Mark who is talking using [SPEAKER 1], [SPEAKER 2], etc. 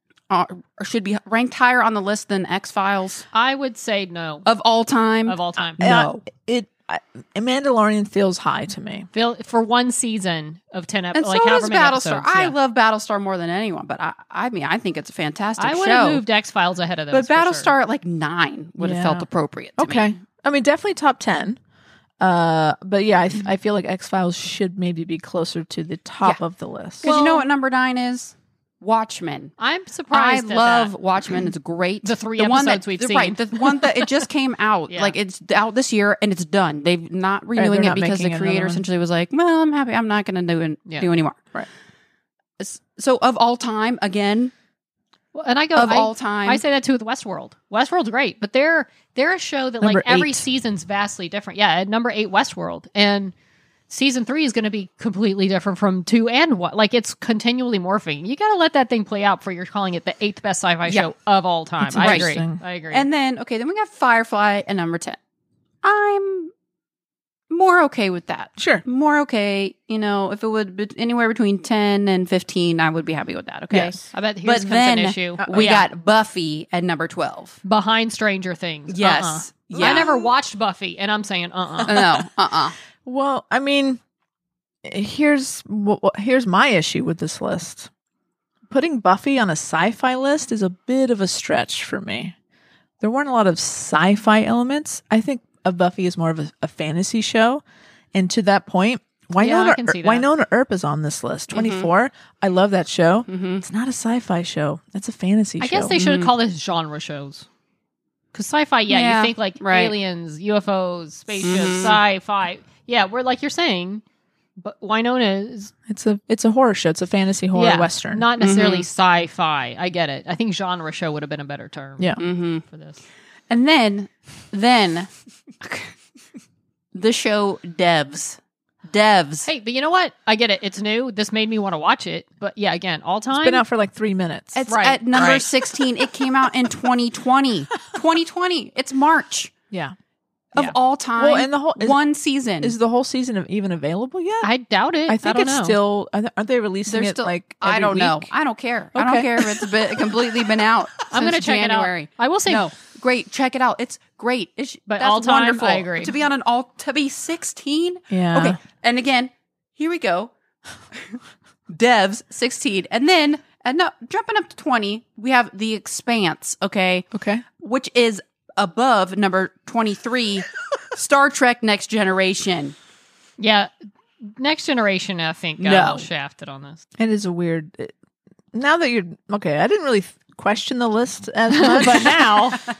[SPEAKER 1] are, should be ranked higher on the list than X Files
[SPEAKER 2] I would say no
[SPEAKER 1] of all time?
[SPEAKER 2] of all time.
[SPEAKER 3] And I-
[SPEAKER 1] No.
[SPEAKER 3] Uh, it I, Mandalorian feels high to me.
[SPEAKER 2] Feel- for one season of ten
[SPEAKER 1] and
[SPEAKER 2] episodes, like
[SPEAKER 1] so
[SPEAKER 2] however
[SPEAKER 1] does
[SPEAKER 2] many
[SPEAKER 1] Battlestar.
[SPEAKER 2] episodes.
[SPEAKER 1] I
[SPEAKER 2] yeah.
[SPEAKER 1] love Battlestar more than anyone, but I, I mean, I think it's a fantastic
[SPEAKER 2] I would
[SPEAKER 1] show.
[SPEAKER 2] have moved X Files ahead of those.
[SPEAKER 1] But
[SPEAKER 2] for
[SPEAKER 1] Battlestar
[SPEAKER 2] sure.
[SPEAKER 1] at like nine would
[SPEAKER 3] Yeah.
[SPEAKER 1] have felt appropriate. to
[SPEAKER 3] Okay.
[SPEAKER 1] me.
[SPEAKER 3] I mean, definitely top 10. Uh, but yeah, I, f- I feel like X Files should maybe be closer to the top of the list.
[SPEAKER 1] Because you know what number nine is? Watchmen.
[SPEAKER 2] I'm
[SPEAKER 1] I
[SPEAKER 2] surprised. at
[SPEAKER 1] love
[SPEAKER 2] that.
[SPEAKER 1] Watchmen. It's great.
[SPEAKER 2] The three episodes
[SPEAKER 1] that,
[SPEAKER 2] we've
[SPEAKER 1] the,
[SPEAKER 2] seen.
[SPEAKER 1] Right. The one that it just came out.
[SPEAKER 2] Yeah.
[SPEAKER 1] Like it's out this year and it's done. They've not renewing
[SPEAKER 3] they're
[SPEAKER 1] it
[SPEAKER 3] not
[SPEAKER 1] because
[SPEAKER 3] making
[SPEAKER 1] the
[SPEAKER 3] another
[SPEAKER 1] creator
[SPEAKER 3] one.
[SPEAKER 1] essentially was like, well, I'm happy. I'm not going to do, an,
[SPEAKER 2] Yeah.
[SPEAKER 1] do anymore.
[SPEAKER 3] Right.
[SPEAKER 1] S- So of all time, again,
[SPEAKER 2] Well, and I go
[SPEAKER 1] of
[SPEAKER 2] I-
[SPEAKER 1] all time.
[SPEAKER 2] I say that too with Westworld. Westworld's great, but they're they're a show that
[SPEAKER 3] Number
[SPEAKER 2] like every
[SPEAKER 3] eight.
[SPEAKER 2] season's vastly different. Yeah, at number eight, Westworld, and season three is going to be completely different from two and one. Like it's continually morphing. You got to let that thing play out. For you're calling it the eighth best sci-fi
[SPEAKER 1] Yeah.
[SPEAKER 2] show of all time.
[SPEAKER 3] That's
[SPEAKER 2] I agree.
[SPEAKER 3] interesting.
[SPEAKER 2] I agree.
[SPEAKER 1] And then okay, then we got Firefly at number ten. I'm more okay with that.
[SPEAKER 3] Sure.
[SPEAKER 1] More okay. You know, if it would be anywhere between ten and fifteen, I would be happy with that. Okay.
[SPEAKER 3] Yes.
[SPEAKER 2] I bet here's
[SPEAKER 1] But
[SPEAKER 2] comes
[SPEAKER 1] then uh,
[SPEAKER 2] an issue. Oh,
[SPEAKER 1] we
[SPEAKER 2] Yeah.
[SPEAKER 1] got Buffy at number twelve.
[SPEAKER 2] behind Stranger Things.
[SPEAKER 1] Yes.
[SPEAKER 2] Uh-uh.
[SPEAKER 1] Yeah.
[SPEAKER 2] I never watched Buffy, and I'm saying, uh, uh
[SPEAKER 1] no. Uh. uh
[SPEAKER 3] Well, I mean, here's wh- wh- here's my issue with this list. Putting Buffy on a sci-fi list is a bit of a stretch for me. There weren't a lot of sci-fi elements. I think of Buffy is more of a, a fantasy show, and to that point,
[SPEAKER 2] Yeah, I
[SPEAKER 3] Winona
[SPEAKER 2] can
[SPEAKER 3] Ear-
[SPEAKER 2] see that. Mm-hmm.
[SPEAKER 3] Winona Earp is on this list. Twenty I love that show.
[SPEAKER 1] Mhm.
[SPEAKER 3] It's not a sci-fi show. It's a fantasy
[SPEAKER 2] I
[SPEAKER 3] show. Mm-hmm.
[SPEAKER 2] guess they should call this genre shows. Because sci-fi, yeah,
[SPEAKER 1] Yeah,
[SPEAKER 2] you think like
[SPEAKER 1] right.
[SPEAKER 2] aliens, UFOs, spaceships,
[SPEAKER 3] Mm-hmm.
[SPEAKER 1] Mhm.
[SPEAKER 2] sci-fi. Yeah, we're like you're saying, but Winona is
[SPEAKER 3] it's a it's a horror show. It's a fantasy horror
[SPEAKER 2] yeah,
[SPEAKER 3] western. Mm-hmm.
[SPEAKER 2] not necessarily sci-fi. I get it. I think genre show would have been a better term.
[SPEAKER 3] Yeah.
[SPEAKER 1] Mm-hmm.
[SPEAKER 2] for this.
[SPEAKER 1] And then, then the show Devs. Devs.
[SPEAKER 2] Hey, but you know what? I get it. It's new. This made me want to watch it. But yeah, again, all time.
[SPEAKER 3] been out for like three minutes.
[SPEAKER 1] It's
[SPEAKER 2] Right,
[SPEAKER 1] at number
[SPEAKER 2] right.
[SPEAKER 1] 16. It came out in 2020. 2020. It's March
[SPEAKER 3] yeah.
[SPEAKER 1] of
[SPEAKER 2] Yeah.
[SPEAKER 1] all time.
[SPEAKER 3] Well, and the whole- is-
[SPEAKER 1] one season.
[SPEAKER 3] Is the whole season of even available yet?
[SPEAKER 2] I doubt it.
[SPEAKER 3] I think
[SPEAKER 2] don't
[SPEAKER 3] it's
[SPEAKER 2] know.
[SPEAKER 3] still. are they- Aren't they releasing
[SPEAKER 1] They're
[SPEAKER 3] it like?
[SPEAKER 1] I
[SPEAKER 3] every
[SPEAKER 1] don't know.
[SPEAKER 3] week?
[SPEAKER 1] I don't care. I don't
[SPEAKER 3] Okay.
[SPEAKER 1] care if it's been, completely been out.
[SPEAKER 2] I'm
[SPEAKER 1] going
[SPEAKER 2] gonna
[SPEAKER 1] to
[SPEAKER 2] check
[SPEAKER 1] January.
[SPEAKER 2] it out. I will say
[SPEAKER 1] No, great. Check it out. It's great. It's
[SPEAKER 2] But
[SPEAKER 1] that's
[SPEAKER 2] all time,
[SPEAKER 1] wonderful.
[SPEAKER 2] I agree.
[SPEAKER 1] To be on an all to be 16.
[SPEAKER 3] Yeah.
[SPEAKER 1] Okay. And again, here we go. Devs 16, and then and no, jumping up to 20, we have The Expanse. Okay.
[SPEAKER 3] Okay.
[SPEAKER 1] which is above number 23 Star Trek Next Generation.
[SPEAKER 2] Yeah, Next Generation. I think got a
[SPEAKER 1] No.
[SPEAKER 2] little shafted on this.
[SPEAKER 3] It is a weird. it- now that you're okay, I didn't really th- question the list as much, but now,